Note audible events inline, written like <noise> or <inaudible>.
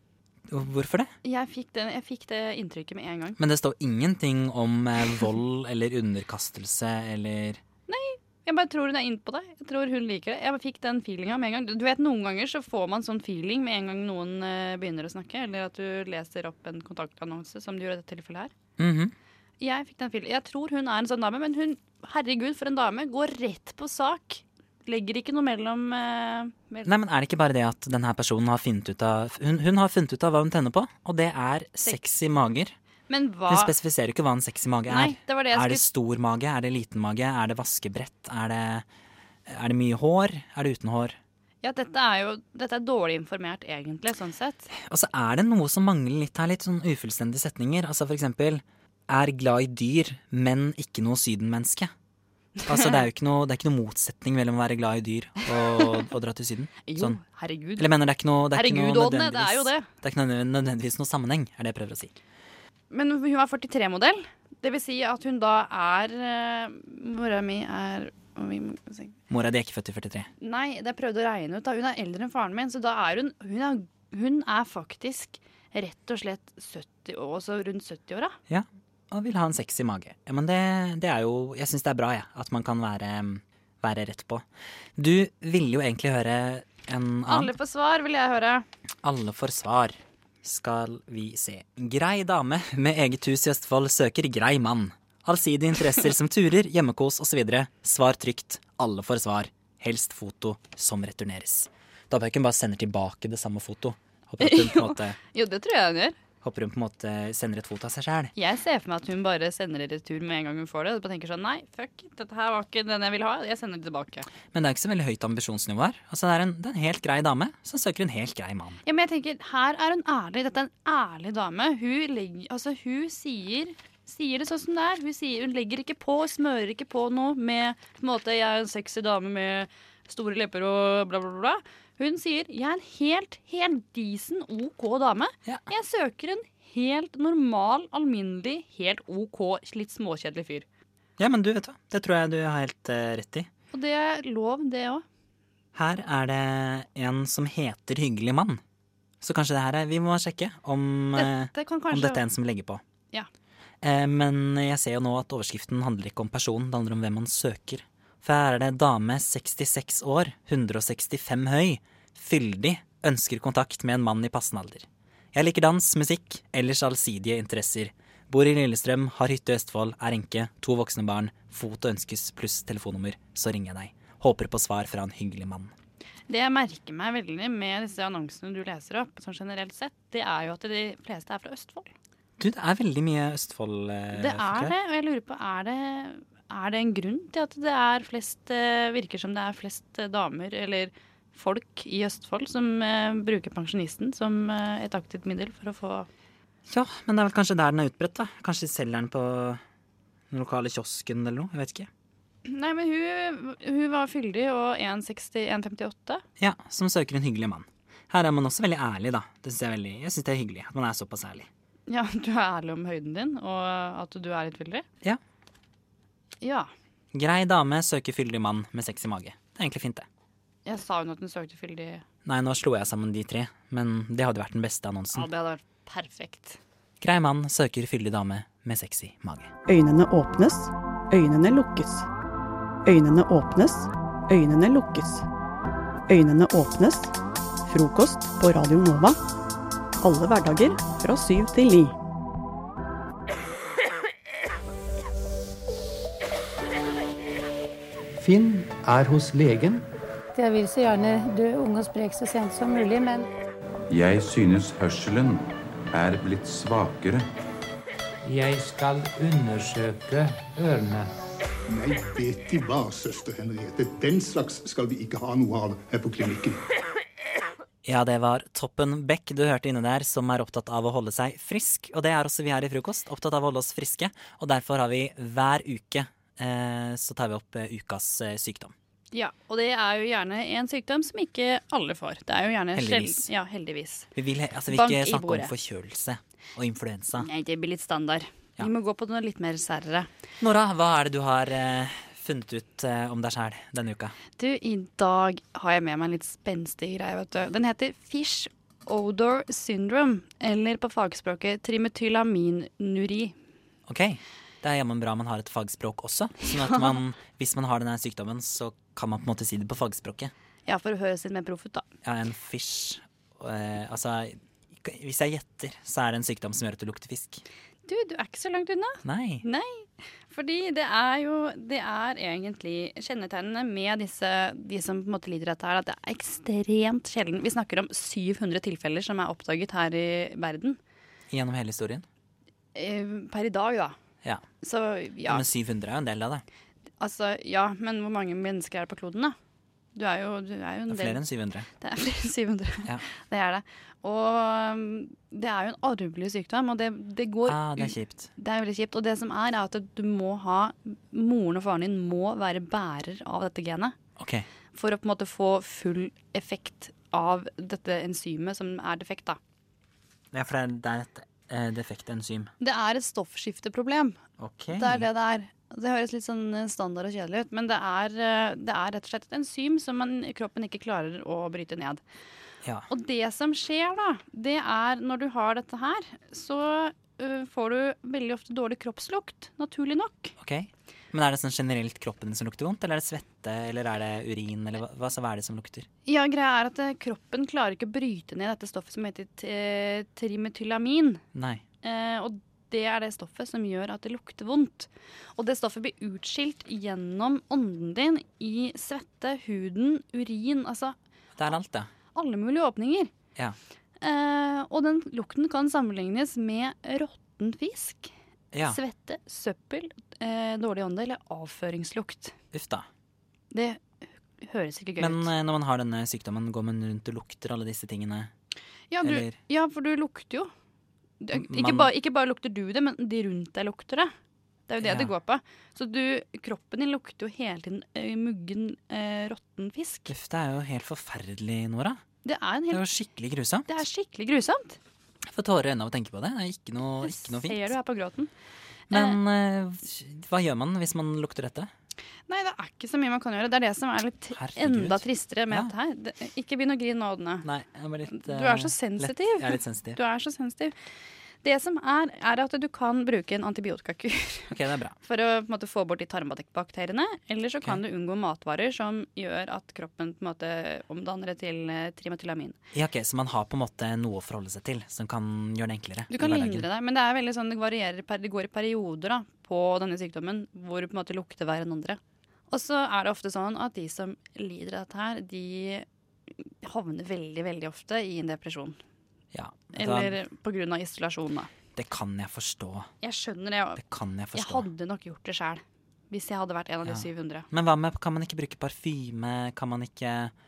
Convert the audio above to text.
Hvorfor det? Jeg fikk, den, jeg fikk det inntrykket med en gang. Men det står ingenting om eh, vold eller underkastelse eller Jeg bare tror hun er inne på det. Jeg tror hun liker det. Jeg bare fikk den feelinga med en gang. Du- Du vet, Noen ganger så får man sånn feeling med en gang noen eh, begynner å snakke, eller at du leser opp en kontaktannonse, som du gjør i dette tilfellet her. Mhm. Jeg fikk den feeling. Jeg tror hun er en sånn dame, men hun, herregud, for en dame. Går rett på sak. Legger ikke noe mellom eh, mell- Nei, men Er det ikke bare det at denne personen har funnet ut av hun, hun har funnet ut av hva hun tenner på, og det er sexy mager. Men hva Hun spesifiserer jo ikke hva en sexy mage er. Nei, det var det jeg er det skulle- stor mage? Er det liten mage? Er det vaskebrett? Er det, er det mye hår? Er det uten hår? Ja, dette er jo Dette er dårlig informert, egentlig, sånn sett. Og så er det noe som mangler litt her, litt sånn ufullstendige setninger. Altså for eksempel er glad i dyr, men ikke noe sydenmenneske. Altså det er jo ikke noe, det er ikke noe motsetning mellom å være glad i dyr og, og dra til Syden. <laughs> Jo, Sånn. herregud. Eller jeg mener det er ikke noe, det er ikke Herregud, noe Ådne, det er jo det. Det er ikke nødvendigvis- nødvendigvis noe sammenheng, er det jeg prøver å si. Men hun er 43-modell. Det vil si at hun da er eh, Mora mi er vi må se. Mora di er ikke født i 43. Nei, det jeg prøvde å regne ut. da Hun er eldre enn faren min, så da er hun Hun er, hun er faktisk rett og slett 70, og også rundt 70-åra. Ja, og vil ha en sexy mage. Ja, men det, det er jo Jeg syns det er bra, jeg. at man kan være, være rett på. Du ville jo egentlig høre en annen. Alle får svar, vil jeg høre. Alle får svar, skal vi se. Grei dame med eget hus i Østfold søker grei mann. Allsidige interesser som turer, hjemmekos osv. Svar trygt. Alle får svar. Helst foto som returneres. Da bør ikke hun bare sende tilbake det samme foto. Håper at hun på en måte, <laughs> Jo, det tror jeg hun gjør. håper hun på en måte sender et foto av seg sjæl. Jeg ser for meg at hun bare sender det retur med en gang hun får det. Og bare tenker sånn Nei, fuck, dette her var ikke den jeg ville ha. Jeg sender det tilbake. Men det er ikke så veldig høyt ambisjonsnivå her. Altså, det, er en, det er en helt grei dame som søker en helt grei mann. Ja, men jeg tenker, her er hun ærlig. Dette er en ærlig dame. Hun, legger, altså, hun sier, sier det sånn som det er. Hun, sier, hun legger ikke på, smører ikke på noe med på en måte, 'jeg er en sexy dame med store lepper' og bla, bla, bla. Hun sier 'jeg er en helt, helt decent, OK dame'. Ja. Jeg søker en helt normal, alminnelig, helt OK, litt småkjedelig fyr. Ja, men du, vet du hva. Det tror jeg du har helt eh, rett i. Og det er lov, det òg. Her er det en som heter Hyggelig mann. Så kanskje det her er Vi må sjekke <laughs> om, eh, Dette kan om kanskje dette er en som legger på. Ja. Eh, men jeg ser jo nå at overskriften handler ikke om personen, det handler om hvem man søker. For her er det dame 66 år, 165 høy, fyldig, ønsker kontakt med en mann i passende alder. Jeg liker dans, musikk, ellers allsidige interesser. Bor i Lillestrøm, har hytte i Østfold, er enke, to voksne barn, foto ønskes pluss telefonnummer, så ringer jeg deg. Håper på svar fra en hyggelig mann. Det jeg merker meg veldig med disse annonsene du leser opp, sånn generelt sett, det er jo at de fleste er fra Østfold. Du, det er veldig mye Østfold. eh, Det folk er her. det, og jeg lurer på, er det, er det en grunn til at det er flest, eh, virker som det er flest eh, damer eller folk i Østfold som eh, bruker pensjonisten som eh, et aktivt middel for å få Ja, men det er vel kanskje der den er utbredt, da. Kanskje de selger den på den lokale kiosken eller noe. Jeg vet ikke. <clears throat> Nei, men hun, hun var fyldig og 1,60, 1,58. Ja, som søker en hyggelig mann. Her er man også veldig ærlig, da. Det synes jeg, er veldig, jeg synes det er hyggelig at man er såpass ærlig. Ja, <laughs> du er ærlig om høyden din, og at du er litt fyldig. Ja. Ja. Grei dame søker fyldig mann med sexy mage. Det er egentlig fint, det. Jeg sa hun at hun søkte fyldig. Nei, nå slo jeg sammen de tre, men det hadde vært den beste Ja, annonsen. det hadde vært perfekt. Grei mann søker fyldig dame med sexy mage. Øynene åpnes, øynene lukkes. Øynene åpnes, øynene lukkes. Øynene åpnes. Frokost på Radio Nova. Alle hverdager fra syv til ni. Finn er hos legen. Jeg vil så gjerne dø ung og sprek så sent som mulig, men Jeg synes hørselen er blitt svakere. Jeg skal undersøke ørene. Nei, vet De hva, søster Henriette. Den slags skal vi ikke ha noe av her på klinikken. Ja, det var Toppen Beck du hørte inne der, som er opptatt av å holde seg frisk. Og det er også vi her i Frokost, opptatt av å holde oss friske. Og derfor har vi hver uke eh, så tar vi opp eh, ukas eh, sykdom. Ja, og det er jo gjerne en sykdom som ikke alle får. Det er jo gjerne Heldigvis. sjeld- Ja, heldigvis. Vi vil he- altså, vi Bank ikke i snakke bordet. om forkjølelse og influensa. Nei, det blir litt standard. Ja. Vi må gå på noe litt mer særere. Nora, hva er det du har eh, funnet ut eh, om deg sjæl denne uka? Du, i dag har jeg med meg en litt spenstig greie, vet du. Den heter fish odor syndrome, eller på fagspråket trimetylaminuri. OK? Det er jammen bra man har et fagspråk også. Sånn at <laughs> man, hvis man har denne sykdommen, så kan man på en måte si det på fagspråket. Ja, for å høres litt mer proff ut, da. Jeg har en fish. Eh, altså, hvis jeg gjetter, så er det en sykdom som gjør at du lukter fisk. Du, du er ikke så langt unna. Nei. Fordi det er jo Det er egentlig kjennetegnene med disse, de som på en måte lider av dette, her, at det er ekstremt sjelden. Vi snakker om 700 tilfeller som er oppdaget her i verden. Gjennom hele historien. Eh, Per i dag, da. Ja. Så ja. Men 700 er jo en del av det. Altså, ja, men hvor mange mennesker er det på kloden, da? Du er jo, du er jo en Det er flere del enn 700. <laughs> Det er flere enn 700. Ja. <laughs> Det er det. Og um, det er jo en arvelig sykdom, og det, det går Ah, det er ut- kjipt. Det er veldig kjipt. Og det som er, er at du må ha Moren og faren din må være bærer av dette genet. Ok. For å på en måte få full effekt av dette enzymet som er defekt, da. Ja, for det er et eh, defekt enzym. Det er et stoffskifteproblem. Ok. Det er det det er. Det høres litt sånn standard og kjedelig ut, men det er, eh, det er rett og slett et enzym som man, kroppen ikke klarer å bryte ned. Ja. Og det som skjer da, det er når du har dette her, så eh, får du veldig ofte dårlig kroppslukt, naturlig nok. Ok. Men er det sånn generelt kroppen din som lukter vondt, eller er det svette, eller er det urin, eller hva, hva- så hva er det som lukter? Ja, greia er at eh, kroppen klarer ikke å bryte ned dette stoffet som heter t- eh, trimetylamin. Nei. Eh, og det er det stoffet som gjør at det lukter vondt. Og det stoffet blir utskilt gjennom ånden din i svette, huden, urin, altså Det er alt, det. alle mulige åpninger. Ja. Eh, og den lukten kan sammenlignes med råtten fisk, Ja. svette, søppel, eh, dårlig ånde eller avføringslukt. Uff da. Det høres ikke gøy ut. Men eh, når man har denne sykdommen, går man rundt og lukter alle disse tingene? Ja, du, Eller- ja, for du lukter jo. Det, M- ikke, man- bare, ikke bare lukter du det, men de rundt deg lukter det. Det er jo Ja. det det går på. Så du, kroppen din lukter jo hele tiden eh, muggen, eh, råtten fisk. Uff, det er jo helt forferdelig, Nora. Det er, en Det er helt, jo skikkelig grusomt. det er skikkelig grusomt. Jeg får tårer i øynene av å tenke på det. Det er ikke noe, ikke noe Ser du fint. her på gråten? Men eh, hva gjør man hvis man lukter dette? Nei, det er ikke så mye man kan gjøre. Det er det som er litt tri- Herregud. enda tristere med dette her. Det, ikke begynn å grine nå, Ådne. Nei, jeg ble litt Du eh, er så sensitiv. lett- Jeg er litt sensitiv. Du er så sensitiv. Det som er, er at du kan bruke en antibiotikakur. Ok, det er bra. For å på en måte, få bort de tarmbakteriene. Eller så kan du unngå matvarer som gjør at kroppen på en måte, omdanner det til eh, trimetylamin. Ja, ok, Så man har på en måte noe å forholde seg til som kan gjøre det enklere? Du kan i hverdagen. lindre deg, men det er veldig sånn, det varierer, per- det går i perioder da, på denne sykdommen hvor på en måte lukter hver enn andre. Og så er det ofte sånn at de som lider av dette her, de havner veldig, veldig ofte i en depresjon. Ja, da, Eller på grunn av isolasjon, da. Det kan jeg forstå. Jeg skjønner det. og Det kan jeg Jeg forstå. hadde nok gjort det sjæl hvis jeg hadde vært en av de Ja. 700. Men hva med, kan man ikke bruke parfyme? Kan man ikke